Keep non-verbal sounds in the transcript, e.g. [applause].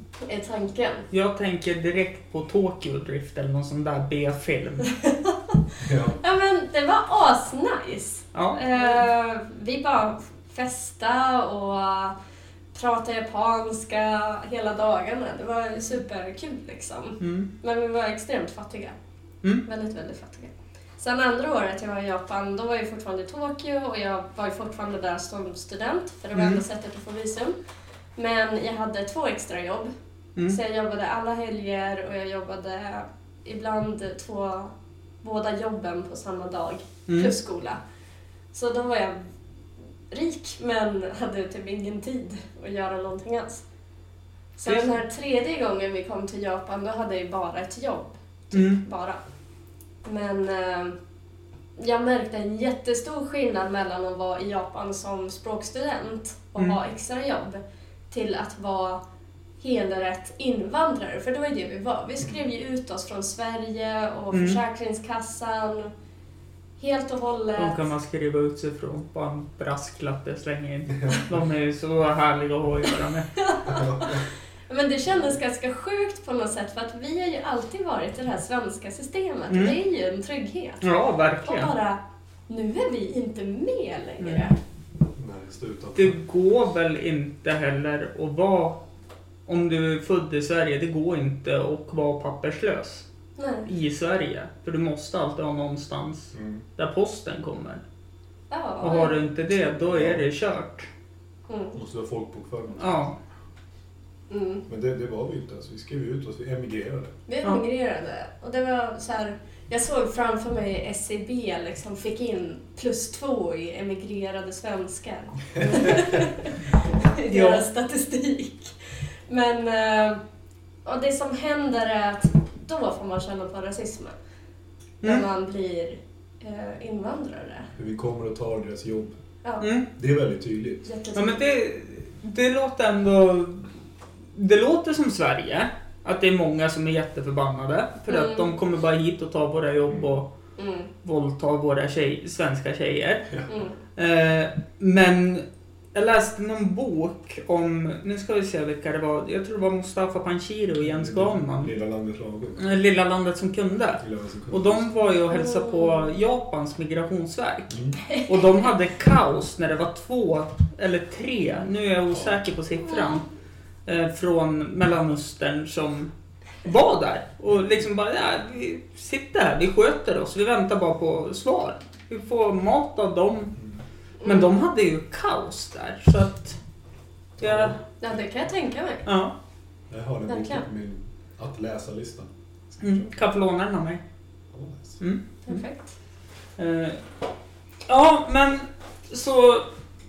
är tanken. jag tänker direkt på Tokyo Drift eller någon sån där B-film. Ja. Ja men det var asnice! Ja. Eh, vi bara festa och pratade japanska hela dagarna. Det var superkul liksom. Mm. Men vi var extremt fattiga. Mm. Väldigt, väldigt fattiga. Sen andra året jag var i Japan, då var jag fortfarande i Tokyo och jag var ju fortfarande där som student, för det var Mm. enda sättet att få visum. Men jag hade två extra jobb, Mm. så jag jobbade alla helger och jag jobbade ibland två, båda jobben på samma dag, Mm. plus skola. Så då var jag rik, men hade typ ingen tid att göra någonting alls. Så Just den här tredje gången vi kom till Japan, då hade jag ju bara ett jobb Mm. typ, bara. Men eh, jag märkte en jättestor skillnad mellan att vara i Japan som språkstudent och Mm. ha extra jobb till att vara helrätt invandrare, för det var ju det vi var. Vi skrev ju ut oss från Sverige och Mm. Försäkringskassan helt och hållet. De kan man skriva ut sig från. Bara en brasklapp jag slänger in. De är ju så härliga att ha att göra med. Men det kändes ganska sjukt på något sätt för att vi har ju alltid varit i det här svenska systemet. Mm. Det är ju en trygghet. Ja, Och verkligen. bara, nu är vi inte med längre. Mm. Nej, stå utanför. Det går väl inte heller att vara, om du är född i Sverige, det går inte att vara papperslös Nej. i Sverige. För du måste alltid ha någonstans Mm. där posten kommer. Ja. Och har du inte det, då är det kört. Mm. Måste vara folkbokförd. Ja, Mm. Men det, det var vi inte ens. Vi skrev ut oss. Vi emigrerade. Vi Ja. emigrerade och det var så här, jag såg framför mig SEB liksom fick in plus två i [laughs] emigrerade svenskar. I Ja. deras statistik. Men eh, och det som händer är att då får man känna på rasismen. Mm. När man blir eh, invandrare. Hur vi kommer och tar deras jobb. Ja, mm. Det är väldigt tydligt. jättetydligt. ja men det, det låter ändå... Det låter som Sverige. Att det är många som är jätteförbannade. För att Mm. de kommer bara hit och tar våra jobb och Mm, våldtar våra tjej, svenska tjejer. mm, Eh, men jag läste någon bok om, nu ska vi se vilka det var, jag tror det var Mustafa Panshiri och Jens Ganman. Lilla landet lagom. Eh, Lilla landet som kunde. Lilla landet som kunde. Och de var ju och hälsade på Japans migrationsverk. Mm. Och de hade kaos när det var två eller tre, nu är jag osäker på siffran, eh, från Mellanöstern som var där. Och liksom bara, ja, vi sitter här, vi sköter oss, vi väntar bara på svar. Vi får mat av dem, mm. men de hade ju kaos där så att... Ja. Ja, det kan jag tänka mig. ja. Jag har den boken Verkligen. på min att läsa-lista. Ska jag Mm. köpa? Kan få låna den av mig. Ja, nice. Mm. Perfekt. Eh, ja, men så...